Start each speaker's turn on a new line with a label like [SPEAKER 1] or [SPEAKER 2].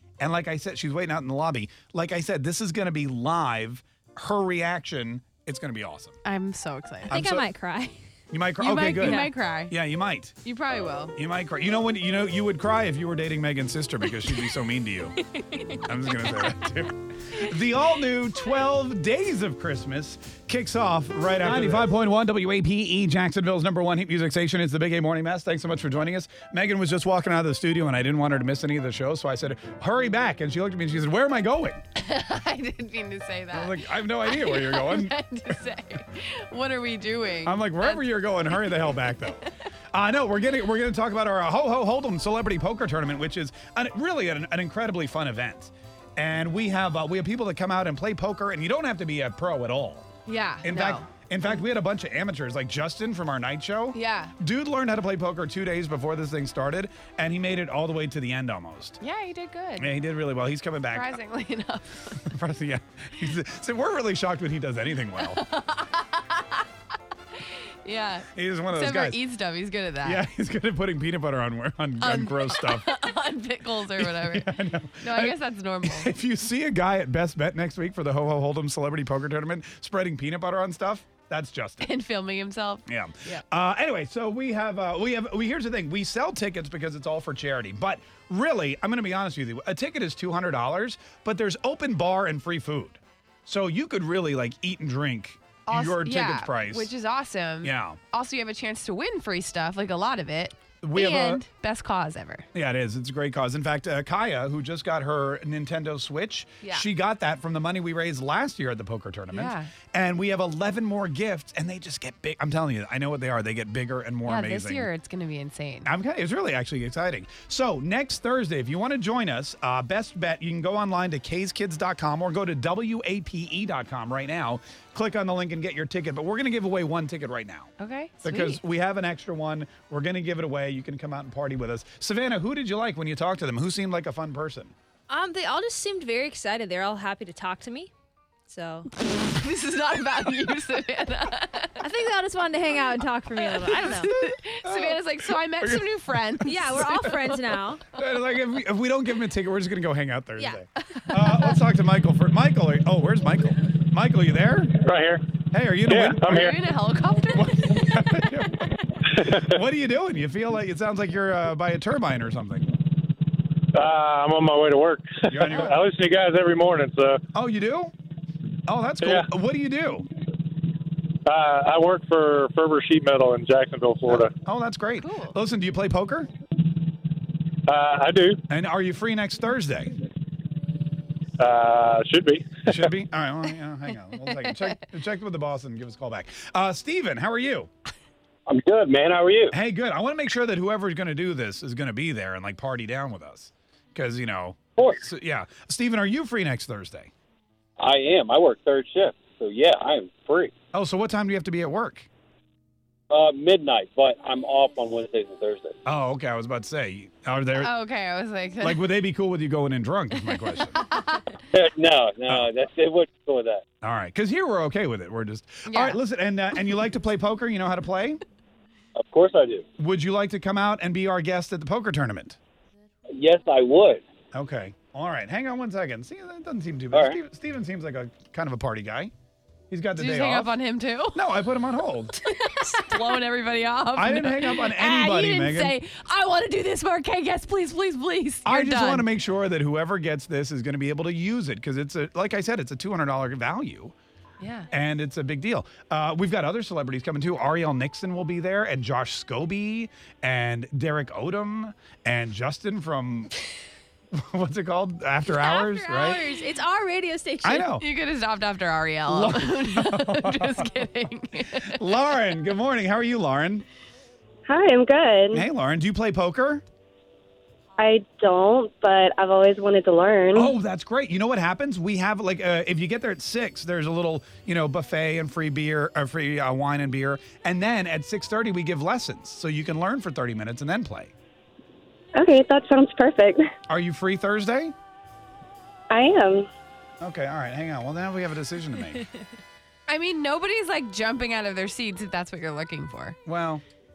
[SPEAKER 1] And like I said, she's waiting out in the lobby. Like I said, this is gonna be live. Her reaction, it's gonna be awesome.
[SPEAKER 2] I'm so excited.
[SPEAKER 3] I think
[SPEAKER 1] so-
[SPEAKER 3] I might cry.
[SPEAKER 1] You might cry.
[SPEAKER 2] You
[SPEAKER 1] okay,
[SPEAKER 2] might
[SPEAKER 1] good.
[SPEAKER 2] you might cry.
[SPEAKER 1] Yeah, you might.
[SPEAKER 2] You probably will.
[SPEAKER 1] You might cry. You know when you know you would cry if you were dating Megan's sister because she'd be so mean to you. I'm just gonna say that too. The all new 12 Days of Christmas kicks off right after 95.1 WAPE E, Jacksonville's number one hit music station. It's the Big A Morning Mess. Thanks so much for joining us. Megan was just walking out of the studio and I didn't want her to miss any of the show, so I said, "Hurry back!" And she looked at me and she said, "Where am I going?"
[SPEAKER 2] I didn't mean to say
[SPEAKER 1] I
[SPEAKER 2] that.
[SPEAKER 1] was like, "I have no idea where you're going."
[SPEAKER 2] I meant to say, what are we doing?
[SPEAKER 1] I'm like, wherever you're going, hurry the hell back though. Uh, no, we're getting we're going to talk about our uh, Ho Ho Hold'em Celebrity Poker Tournament, which is an, really an, an incredibly fun event. And we have uh, we have people that come out and play poker, and you don't have to be a pro at all.
[SPEAKER 2] yeah.
[SPEAKER 1] In
[SPEAKER 2] no.
[SPEAKER 1] fact, in fact, we had a bunch of amateurs like Justin from our night show.
[SPEAKER 2] Yeah.
[SPEAKER 1] dude learned how to play poker two days before this thing started, and he made it all the way to the end almost.
[SPEAKER 2] Yeah, you did good.
[SPEAKER 1] Yeah, he did really well. He's coming back.
[SPEAKER 2] Surprisingly enough.
[SPEAKER 1] Surprising, yeah. He's- so we're really shocked when he does anything well.
[SPEAKER 2] Yeah.
[SPEAKER 1] He's one of those
[SPEAKER 2] Except for
[SPEAKER 1] guys.
[SPEAKER 2] eats stuff. He's good at that.
[SPEAKER 1] Yeah, he's good at putting peanut butter on on,
[SPEAKER 2] Um,
[SPEAKER 1] on gross stuff.
[SPEAKER 2] on pickles or whatever.
[SPEAKER 1] I know.
[SPEAKER 2] No, I guess that's normal.
[SPEAKER 1] If you see a guy at Best Bet next week for the Ho Ho Hold'em Celebrity Poker Tournament spreading peanut butter on stuff, that's Justin.
[SPEAKER 2] and filming himself.
[SPEAKER 1] Yeah.
[SPEAKER 2] Yeah.
[SPEAKER 1] Uh, anyway, so we have uh, we have we here's the thing: we sell tickets because it's all for charity. But really, I'm going to be honest with you: a ticket is two hundred dollars, but there's open bar and free food, so you could really like eat and drink
[SPEAKER 2] Also-
[SPEAKER 1] your ticket
[SPEAKER 2] yeah,
[SPEAKER 1] price.
[SPEAKER 2] Which is awesome.
[SPEAKER 1] Yeah.
[SPEAKER 2] Also, you have a chance to win free stuff, like a lot of it.
[SPEAKER 1] We have a-
[SPEAKER 2] and best cause ever.
[SPEAKER 1] Yeah, it is. It's a great cause. In fact, uh, Kaya, who just got her Nintendo Switch,
[SPEAKER 2] Yeah.
[SPEAKER 1] she got that from the money we raised last year at the poker tournament.
[SPEAKER 2] Yeah.
[SPEAKER 1] And we have 11 more gifts, and they just get big. I'm telling you, I know what they are. They get bigger and more
[SPEAKER 2] yeah,
[SPEAKER 1] amazing.
[SPEAKER 2] this year it's going to be insane.
[SPEAKER 1] I'm kind of, it's really actually exciting. So next Thursday, if you want to join us, uh, best bet you can go online to kskids.com or go to wape.com E right now. Click on the link and get your ticket. But we're going to give away one ticket right now.
[SPEAKER 2] Okay,
[SPEAKER 1] Because
[SPEAKER 2] sweet.
[SPEAKER 1] we have an extra one. We're going to give it away. You can come out and party with us. Savannah, who did you like when you talked to them? Who seemed like a fun person?
[SPEAKER 3] Um, they all just seemed very excited. They're all happy to talk to me. So
[SPEAKER 2] this is not about you, Savannah.
[SPEAKER 3] I think they all just wanted to hang out and talk for me a little. I don't know.
[SPEAKER 2] Savannah's like, so I met some new friends.
[SPEAKER 3] Yeah, we're all friends now.
[SPEAKER 1] Uh, like if we, if we don't give him a ticket, we're just going to go hang out Thursday.
[SPEAKER 3] Yeah.
[SPEAKER 1] Uh, let's talk to Michael for Michael. Are, oh, where's Michael? Michael, you there?
[SPEAKER 4] Right here.
[SPEAKER 1] Hey, are you in a
[SPEAKER 4] Yeah,
[SPEAKER 1] win-
[SPEAKER 4] I'm
[SPEAKER 2] Are you
[SPEAKER 4] here.
[SPEAKER 2] in a helicopter?
[SPEAKER 1] What are you doing? You feel like it sounds like you're uh, by a turbine or something.
[SPEAKER 4] Uh, I'm on my way to work.
[SPEAKER 1] You're on your way.
[SPEAKER 4] I listen to you guys every morning, so
[SPEAKER 1] Oh, you do? Oh, that's cool.
[SPEAKER 4] Yeah.
[SPEAKER 1] What do you do?
[SPEAKER 4] uh, I work for Ferber Sheet Metal in Jacksonville, Florida.
[SPEAKER 1] Oh, that's great.
[SPEAKER 2] Cool.
[SPEAKER 1] Listen, do you play poker?
[SPEAKER 4] Uh, I do.
[SPEAKER 1] And are you free next Thursday?
[SPEAKER 4] Uh, should be.
[SPEAKER 1] Should be. All right. Well, yeah, hang on. One second. Check, check with the boss and give us a call back. Uh, Steven, how are you?
[SPEAKER 4] I'm good, man. How are you?
[SPEAKER 1] Hey, good. I want to make sure that whoever's going to do this is going to be there and like party down with us, because you know.
[SPEAKER 5] course.
[SPEAKER 1] so- yeah, Steven, are you free next Thursday?
[SPEAKER 5] I am. I work third shift, so yeah, I am free.
[SPEAKER 1] Oh, so what time do you have to be at work?
[SPEAKER 5] Uh, midnight, but I'm off on Wednesdays and Thursdays.
[SPEAKER 1] Oh, okay. I was about to say, are there
[SPEAKER 2] Oh, okay, I was like,
[SPEAKER 1] like would they be cool with you going in drunk? Is my question.
[SPEAKER 5] no, no, that's it. Wouldn't go with that.
[SPEAKER 1] All right, because here we're okay with it. We're just all
[SPEAKER 2] Yeah.
[SPEAKER 1] right. Listen, and uh, and you like to play poker? You know how to play?
[SPEAKER 5] Of course, I do.
[SPEAKER 1] Would you like to come out and be our guest at the poker tournament?
[SPEAKER 5] Yes, I would.
[SPEAKER 1] Okay. All right. Hang on one second. See, that doesn't seem too
[SPEAKER 5] All
[SPEAKER 1] bad.
[SPEAKER 5] right.
[SPEAKER 1] Steve- Steven seems like a kind of a party guy. He's got the
[SPEAKER 2] did you
[SPEAKER 1] day
[SPEAKER 2] just hang
[SPEAKER 1] off.
[SPEAKER 2] up on him too?
[SPEAKER 1] no, I put him on hold.
[SPEAKER 2] Blowing everybody off.
[SPEAKER 1] I didn't hang up on
[SPEAKER 2] ah,
[SPEAKER 1] anybody,
[SPEAKER 2] you didn't
[SPEAKER 1] Megan.
[SPEAKER 2] say, I want to do this, Marquez. Yes, please, please, please.
[SPEAKER 1] I
[SPEAKER 2] You're
[SPEAKER 1] just
[SPEAKER 2] done.
[SPEAKER 1] want to make sure that whoever gets this is going to be able to use it because it's a like I said, it's a two hundred dollar value.
[SPEAKER 2] Yeah.
[SPEAKER 1] and it's a big deal. Uh, we've got other celebrities coming too. Ariel Nixon will be there, and Josh Scobie, and Derek Odom, and Justin from what's it called? After Hours,
[SPEAKER 3] After
[SPEAKER 1] right?
[SPEAKER 3] hours, it's our radio station.
[SPEAKER 1] I know.
[SPEAKER 2] You could have stopped after Ariel. just kidding.
[SPEAKER 1] Lauren, good morning. How are you, Lauren?
[SPEAKER 6] Hi, I'm good.
[SPEAKER 2] Mm-hmm.
[SPEAKER 1] Hey, Lauren, do you play poker?
[SPEAKER 6] I don't, but I've always wanted to learn.
[SPEAKER 2] Mm-hmm.
[SPEAKER 1] Oh, that's great. You know what happens? We have like uh, if you get there at six, there's a little you know buffet and free beer, uh, free uh, wine and beer, and then at six thirty we give lessons, so you can learn for thirty minutes and then play.
[SPEAKER 6] Okay, that sounds perfect.
[SPEAKER 1] Are you free Thursday?
[SPEAKER 6] I am.
[SPEAKER 1] Okay, all right, hang on. Well, now we have a decision to make.
[SPEAKER 2] I mean, nobody's like jumping out of their seats if that's what you're looking for.
[SPEAKER 1] Well,